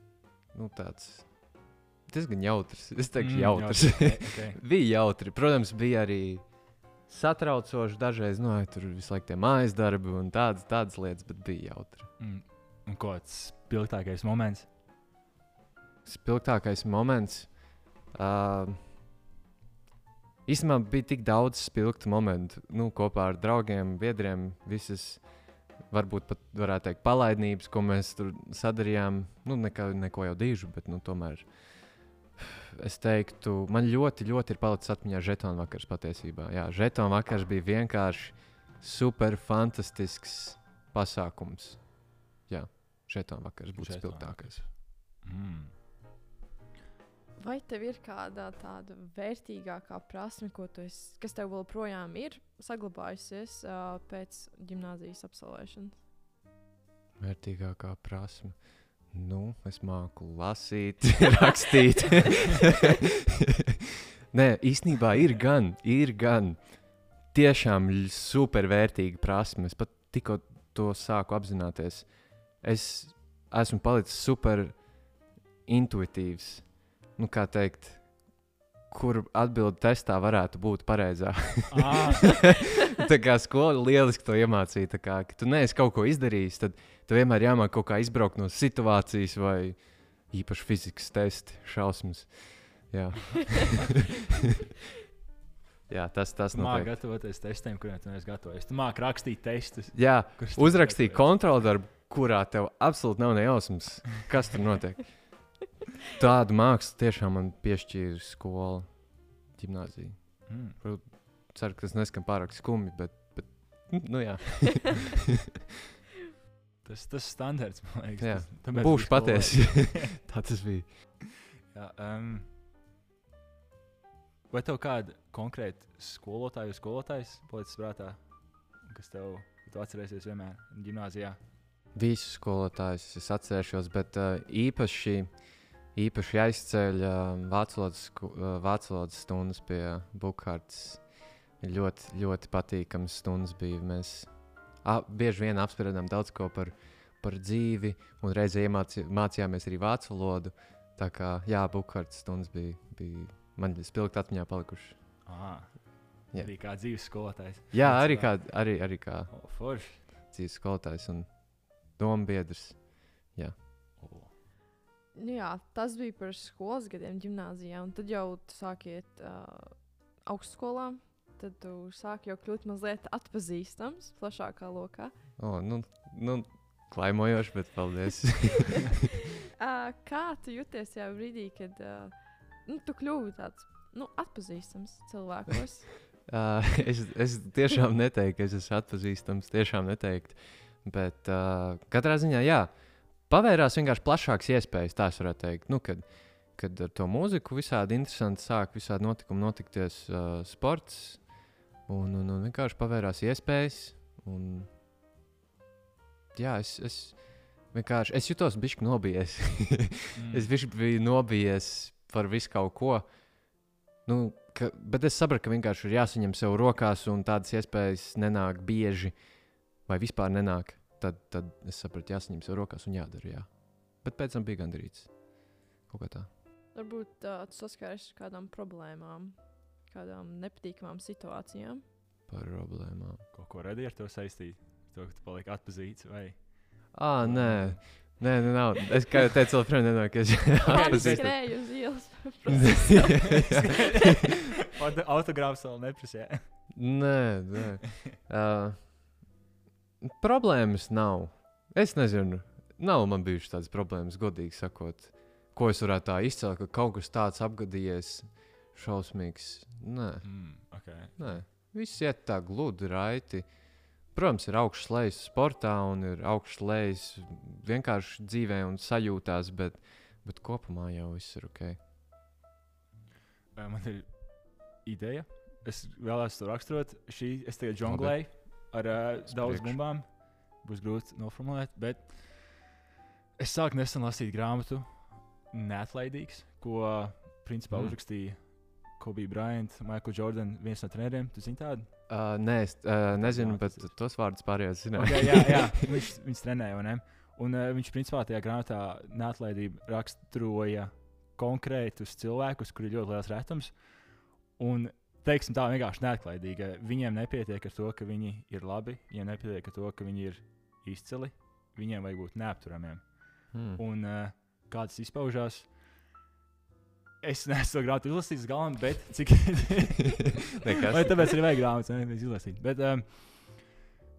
nu, tāds diezgan jautrs. Es teikšu, mm, jautrs. okay, okay. bija jautri. Protams, bija arī satraucoši. Dažreiz, nu, ai, tur visu laiku tie mājas darbi un tādas, tādas lietas, bet bija jautri. Mm. Un kāds spilgtākais moments? spilgtākais moments. Uh, īstenībā bija tik daudz spilgtu momentu. Nu, kopā ar draugiem, biedriem, visas, varbūt pat varētu teikt, palaidnības, ko mēs tur sadarījām. Nu, nekā, neko jau dižu, bet nu, tomēr. Es teiktu, man ļoti, ļoti ir palicis atmiņā žetona vakars patiesībā. Jā, žetona vakars bija vienkārši super fantastisks pasākums. Jā, žetona vakars būtu spilgtākais. Mm. Vai tev ir kāda tāda vērtīgākā prasme, esi, kas tev joprojām ir saglabājusies uh, pēc gimnāzijas absolvēšanas? Vērtīgākā prasme. Nu, es māku lasīt, rakstīt. Nē, īstenībā ir gan, ir gan. Tiešām supervērtīga prasme. Es pat tikko to sāku apzināties. Es esmu palicis super intuitīvs. Nu, kā teikt, kur atbildi testā varētu būt pareizā. Ah, tā kā skola lieliski to iemācīja. tā Kā, ka tu neesi kaut ko izdarījis, tad tev vienmēr jāmāk kaut kā izbraukt no situācijas, vai īpaši fizikas testi, šausmas. Jā, Jā tas tas māki notiek. gatavoties testiem, kuriem tu neesi gatavojies. Tu māki rakstīt testus. Jā, kurus tu uzrakstīju gatavojies. kontrolu darbu, kurā tev absolūti nav nejausmas, kas tur notiek. Tādu mākslu tiešām man piešķīra skola, gimnāzija. Mm. Ceru, ka tas neskan pārāk skumji, bet, bet nu, jā. Tas tas standarts, man liekas. Jā. tas- Būšu patiesi. Tā tas bija. Jā, um, vai tev kāda konkrēta skolotāja vai skolotājs palicis prātā, kas tev tu atcerēsies vienmēr gimnājā? Visus skolotājus es atcerēšos, bet uh, īpaši, uh, valodas sku- uh, vācu valodas stundas pie Bukārtas. Ļoti, ļoti patīkamas stundas bija. Mēs a, bieži vien apspriedām daudz ko par, par dzīvi, un reizē mācījāmies arī vācu valodu. Tā kā, jā, Bukārtas stundas bija, bija man spilgti atmiņā palikušas. Jā. arī kā dzīves skolotājs. Jā, arī kā, arī, arī kā forši. dzīves skolotājs un domu biedrs. Oh. Nu Jā, tas bija par skolas gadiem gimnājā, un tad jau tu sāki iet uh, augstskolā. Tad tu sāki jau kļūt mazliet atpazīstams plašākā lokā. O, nu, nu, klaimojoši, bet paldies. Uh, kā tu jūties tajā brīdī, kad uh, nu, tu kļuvi tāds nu, atpazīstams cilvēkos? uh, es, es tiešām neteiktu, ka es esmu atpazīstams. Tiešām neteiktu. Bet uh, katrā ziņā, jā, pavērās vienkārši plašākas iespējas. Tā varētu teikt. Nu, kad, kad ar to mūziku visādi interesanti sāk, visādi notikumi notikties, uh, sports. Un, un, un vienkārši pavērās iespējas. Un, jā, es, es vienkārši es jutos bišķi nobijies. Mm. Es bišķi biju nobijies par visu kaut ko. Nu, ka, bet es sapratu, ka vienkārši ir jāsaņem sev rokās, un tādas iespējas nenāk bieži, vai vispār nenāk. Tad, tad es sapratu, jāsaņem sev rokās un jādara. Jā. Bet pēc tam bija gandrīz. Kaut kā tā. Varbūt uh, tu saskaries ar kādām problēmām, kādām nepatīkamām situācijām. Par problēmām. Kaut ko radīja ar to saistīt. To, ka tu paliki atpazīts vai Ah, nē, nē, nē, nav. Es kā jau teicu, vēl frēm nenāk, es skrēja uz ielas? Auto- autogrāfs vēl neprasīja. Nē, nē. Uh, problēmas nav. Es nezinu, nav man bijušas tādas problēmas, godīgi sakot. Ko es varētu tā izcelt, ka kaut kas tāds apgadījies, šausmīgs. Nē, Mm, okay. nē. viss iet tā gludi, raiti. Protams, ir lejas sportā un ir lejas vienkārši dzīvē un sajūtās, bet, bet kopumā jau viss ir ok. Man ir ideja. Es vēlētos to raksturot. Šī es tagad jonglēju ar uh, daudz bumbām. Būs grūti noformulēt, bet es sāku nesen lasīt grāmatu Neatlaidīgs, ko principā Mm. uzrakstīja Kobe Bryant, Michael Jordan, viens no treneriem. Tu zini tādu? Uh, nē, es uh, nezinu, bet tos vārdus pārējās zinu. Okay, jā, jā, viņš, viņš trenēja, vai ne? Un uh, viņš principā tajā grāmatā neatlaidību raksturoja konkrētus cilvēkus, kuriem ir ļoti liels retums. Un, teiksim, tā vienkārši neatlaidīga. Viņiem nepietiek ar to, ka viņi ir labi, viņiem nepietiek ar to, ka viņi ir izcili. Viņiem vajag būt neapturamiem. Hmm. Un uh, kā tas izpaužās? Es neesmu to grāmatu izlasījis galam, bet cik. Nekas. Vai tāpēc arī vajag grāmatu, nevis izlasīt. Bet, um,